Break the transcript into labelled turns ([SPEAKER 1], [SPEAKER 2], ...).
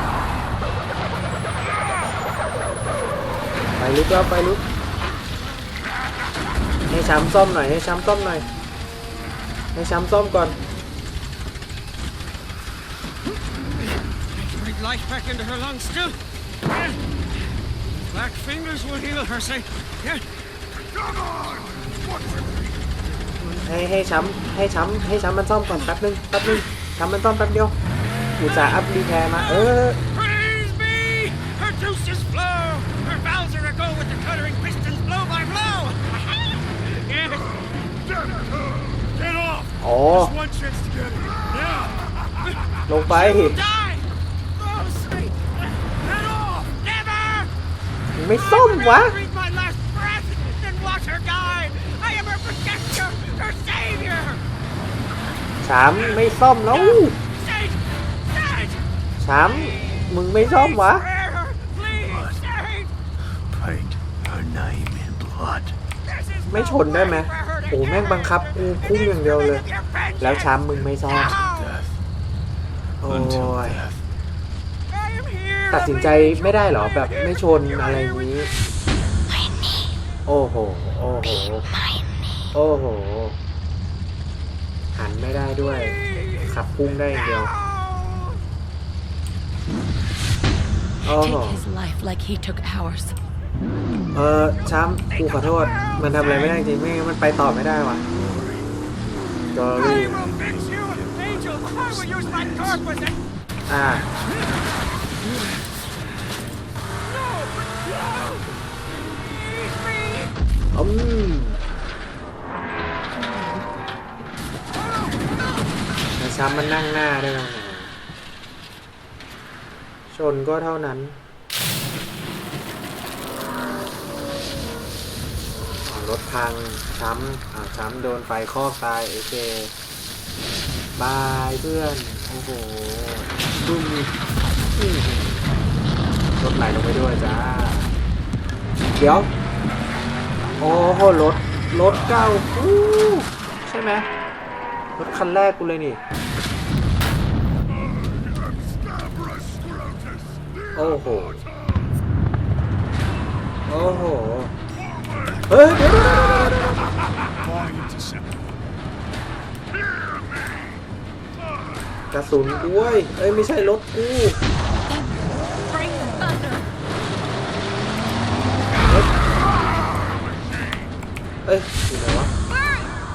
[SPEAKER 1] ไปลุกแล้วไปลุกให้ช้ำซ่อมหน่อยให้ช้ำซ่อมหน่อยให้ช้ำซ่อมก่อน
[SPEAKER 2] life back into her lungs still. Black fingers will heal her, say. Yeah.
[SPEAKER 3] Come on! What
[SPEAKER 1] ให้ให้ช้ำให้ช้ำให้ช้ำมันซ่อมก่อนแป๊บนึงแป๊บนึงช้ำมันซ่อมแป๊บเดียวอุตส่าห์อัพรีแพร์มาเออ
[SPEAKER 2] Praise me! Her juices flow! Her valves are aglow with the cuttering pistons blow by blow! yes!
[SPEAKER 3] Get off!
[SPEAKER 1] Oh.
[SPEAKER 3] Just one chance to get it. Now!
[SPEAKER 1] ลงไป ไม่ซ่อมวะ
[SPEAKER 2] Breathe my last breath, then watch her die! I am her protector, her savior!
[SPEAKER 1] ช้ำไม่ซ่อมแล้ว
[SPEAKER 2] Sage! Sage!
[SPEAKER 1] ช้ำมึงไม่ซ่อมวะ
[SPEAKER 2] Spare her! Please! Sage!
[SPEAKER 3] Paint her name in blood.
[SPEAKER 2] This is
[SPEAKER 1] ไม่ชนได้ไหมโอ้แม่งบังคับกูพุ่งอย่างเดียวเลย แล้วช้ำมึงไม่ซ่อม
[SPEAKER 3] Death
[SPEAKER 1] โอ้
[SPEAKER 3] until
[SPEAKER 1] ย
[SPEAKER 3] death.
[SPEAKER 1] ตัดสินใจไม่ได้เหรอแบบไม่ชนอะไรนี้ โอ้โห โอ้โห โอ้โห หันไม่ได้ด้วย ขับพุ่งได้อย่างเดียว โอ้โห
[SPEAKER 4] Take his life like he took ours.
[SPEAKER 1] เออช้ำกูขอโทษ มันทำอะไรไม่ได้จริงไม่งั้นมันไปต่อไม่ได้ว่ะจอรี่
[SPEAKER 2] fix you, Angel! I will use my torque with it!
[SPEAKER 1] อ่า
[SPEAKER 2] No!
[SPEAKER 1] อืมแล้วช้ำมันนั่งหน้าได้วยนะชนก็เท่านั้นอ่ารถพัง ช้ำอ่าช้ำโดนไฟคอกตายโอเค บายเพื่อน โอ้โหบึ้มรถไหลลงไปด้วยจ้า เดี๋ยว โอ้โหรถรถเก่าใช่ไหมรถคันแรกกูเลยนี่ โอ้โห โอ้โห เฮ้ยเดี๋ยวกระสุนกูเว้ยเอ้ย ไม่ใช่รถกู เอ้ยอยู่ไหนวะ
[SPEAKER 5] Burn!